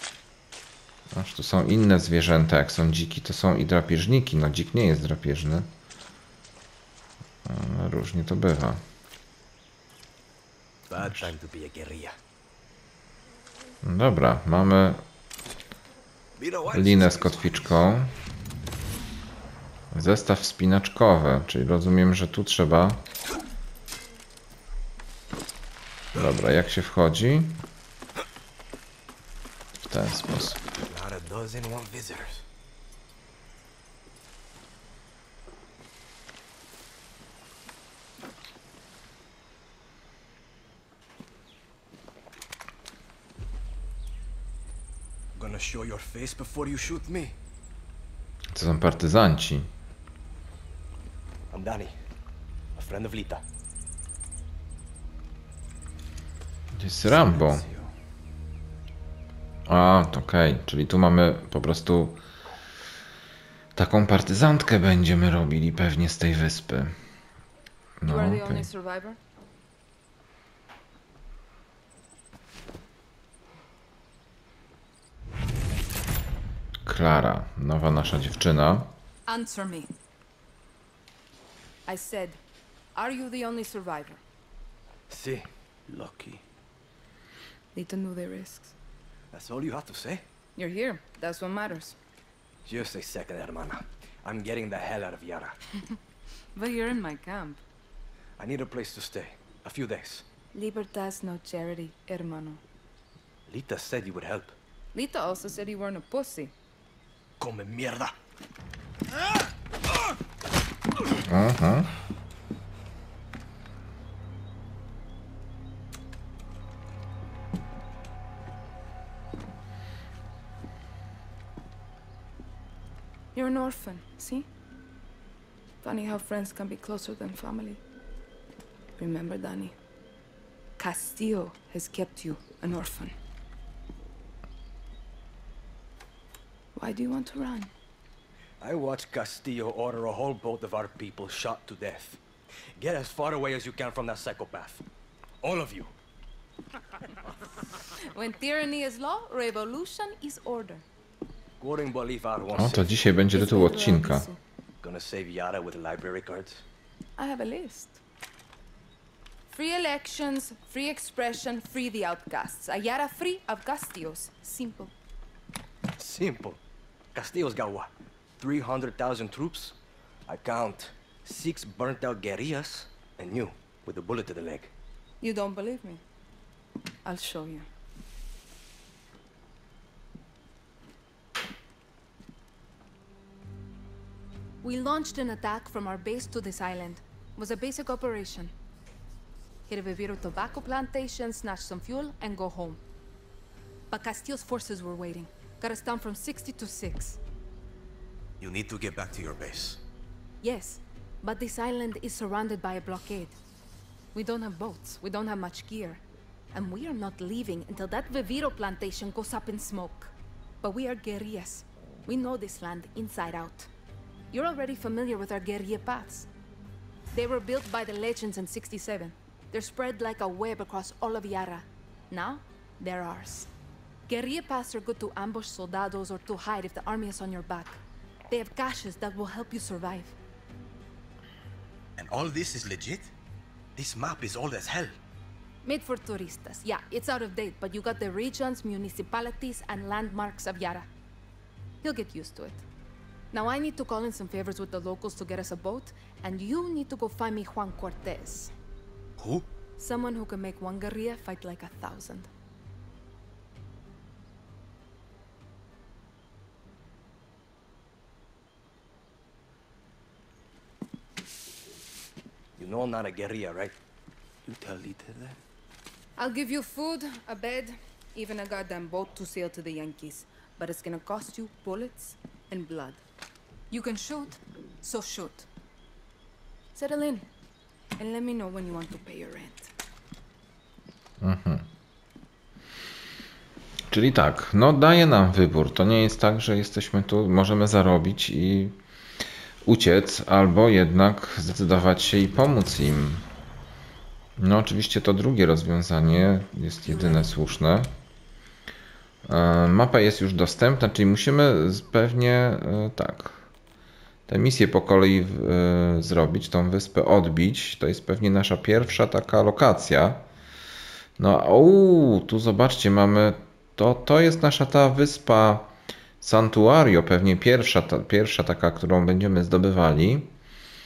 Aż tu są inne zwierzęta, jak są dziki, to są i drapieżniki. No dzik nie jest drapieżny. Różnie to bywa. Dobra, mamy linę z kotwiczką. Zestaw spinaczkowy, czyli rozumiem, że tu trzeba... Dobra, jak się wchodzi? W ten sposób. Not a dozen want visitors. Gonna show your face before you shoot me. To są partyzanci. I'm Danny, a friend of Lita. Gdzie jest Rambo? A, to okej, czyli tu mamy po prostu taką partyzantkę będziemy robili pewnie z tej wyspy. No, survivor? Klara, nowa nasza dziewczyna. Answer me. I said, are you the only survivor? See, lucky. Need to know the risks. That's all you have to say? You're here. That's what matters. Just a second, hermana. I'm getting the hell out of Yara. But you're in my camp. I need a place to stay. A few days. Libertas no charity, hermano. Lita said you would help. Lita also said you weren't a pussy. Come mierda. Aha. You're an orphan, see? Funny how friends can be closer than family. Remember, Danny, Castillo has kept you an orphan. Why do you want to run? I watched Castillo order a whole boat of our people shot to death. Get as far away as you can from that psychopath. All of you. When tyranny is law, revolution is order. Quoting Bolivar O, once. to dzisiaj będzie tytuł odcinka. Gonna save Yara with library cards? I have a list. Free elections, free expression, free the outcasts. Ayara free of Castillos. Simple. Simple. Castillo's got what? 300,000 troops? I count six burnt out guerrillas and you with a bullet to the leg. You don't believe me? I'll show you. We launched an attack from our base to this island. It was a basic operation. Hit a Viviro tobacco plantation, snatch some fuel, and go home. But Castillo's forces were waiting. Got us down from 60 to 6. You need to get back to your base. Yes, but this island is surrounded by a blockade. We don't have boats, we don't have much gear. And we are not leaving until that Viviro plantation goes up in smoke. But we are guerrillas. We know this land inside out. You're already familiar with our guerrilla paths. They were built by the legends in 67. They're spread like a web across all of Yara. Now, they're ours. Guerrilla paths are good to ambush soldados or to hide if the army is on your back. They have caches that will help you survive. And all this is legit? This map is old as hell. Made for turistas. Yeah, it's out of date, but you got the regions, municipalities, and landmarks of Yara. You'll get used to it. Now I need to call in some favors with the locals to get us a boat, and you need to go find me Juan Cortez. Who? Someone who can make one guerrilla fight like a thousand. You know I'm not a guerrilla, right? You tell Lita that? I'll give you food, a bed, even a goddamn boat to sail to the Yankees. But it's gonna cost you bullets and blood. You can shoot, so shoot. Settle in, and let me know when you want to pay your rent. Mhm. Czyli tak, no daje nam wybór. To nie jest tak, że jesteśmy tu, możemy zarobić i uciec, albo jednak zdecydować się i pomóc im. No oczywiście to drugie rozwiązanie jest jedyne słuszne. E, Mapa jest już dostępna, czyli musimy pewnie e, tak. Te misje po kolei y, zrobić, tą wyspę odbić. To jest pewnie nasza pierwsza taka lokacja. No, uuu, tu zobaczcie, mamy. To, to jest nasza ta wyspa Santuario, pewnie pierwsza, ta, pierwsza taka, którą będziemy zdobywali.